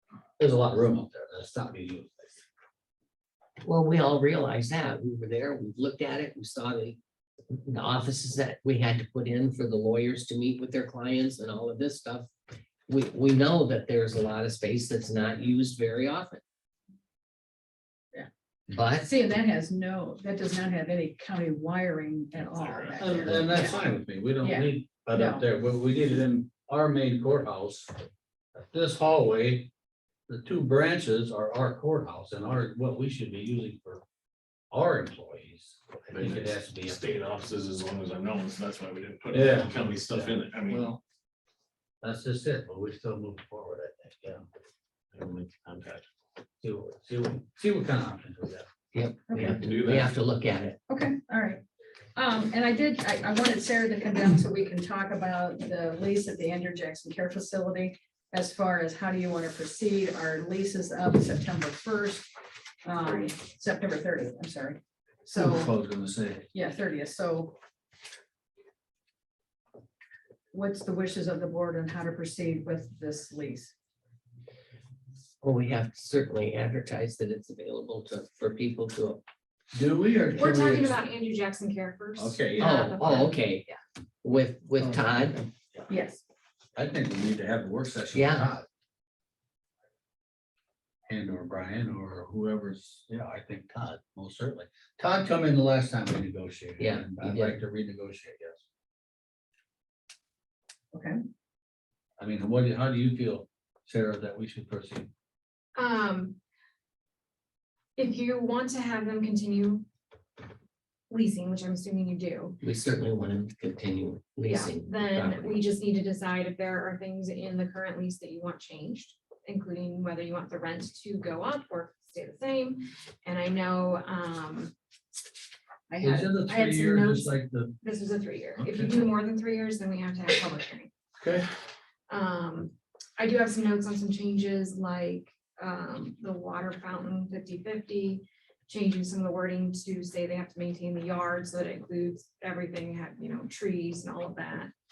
there's a lot of room up there. That's not being used. Well, we all realize that. We were there, we looked at it, we saw the, the offices that we had to put in for the lawyers to meet with their clients and all of this stuff. We, we know that there's a lot of space that's not used very often. Yeah. But, See, and that has no, that does not have any county wiring at all back And, there. and Oh, that's Yeah. fine with me. We don't Yeah. need that up No. there. What we need is in our main courthouse. This hallway, the two branches are our courthouse and our, what we should be using for our employees. I think it has to be. up state offices as long as I know, so that's why we didn't put Yeah. county stuff in it. I there. mean. Well, that's just it, but we still move forward, I think, yeah. I don't make contact. See what, see what, see what kind of options we got. we Okay, have Do to, that. we have to look at it. okay, all right. Um, and I did, I, I wanted Sarah to come down so we can talk about the lease at the Andrew Jackson Care Facility. As far as how do you want to proceed, our lease is up September first, um, September thirtieth, I'm sorry. That's what So, I was gonna say. yeah, thirtieth, so. What's the wishes of the board on how to proceed with this lease? Well, we have to certainly advertise that it's available to, for people to, Do we or? We're can we talking ex- about Andrew Jackson Care first. Okay, yeah, oh, oh, okay. With, with Todd, Yes, I think we need to have a work session. with Yeah. Todd. And or Brian or whoever's, yeah, I think Todd, most certainly. Todd come in the last time we negotiated. Yeah, and he I'd did. like to renegotiate, yes. Okay. I mean, what, do you- how do you feel, Sarah, that we should proceed? Um. If you want to have them continue leasing, which I'm assuming you do, we certainly want him to continue yeah, leasing. the then property. we just need to decide if there are things in the current lease that you want changed, including whether you want the rent to go up or stay the same. And I know, um, I Is it a had, I had some three-year, just notes. like the? this is a three-year. If you Okay. do more than three years, then we have to have a public hearing. Okay. Um, I do have some notes on some changes like, um, the water fountain 50/50, Changing some of the wording to say they have to maintain the yard, so that includes everything, have, you know, trees and all of that.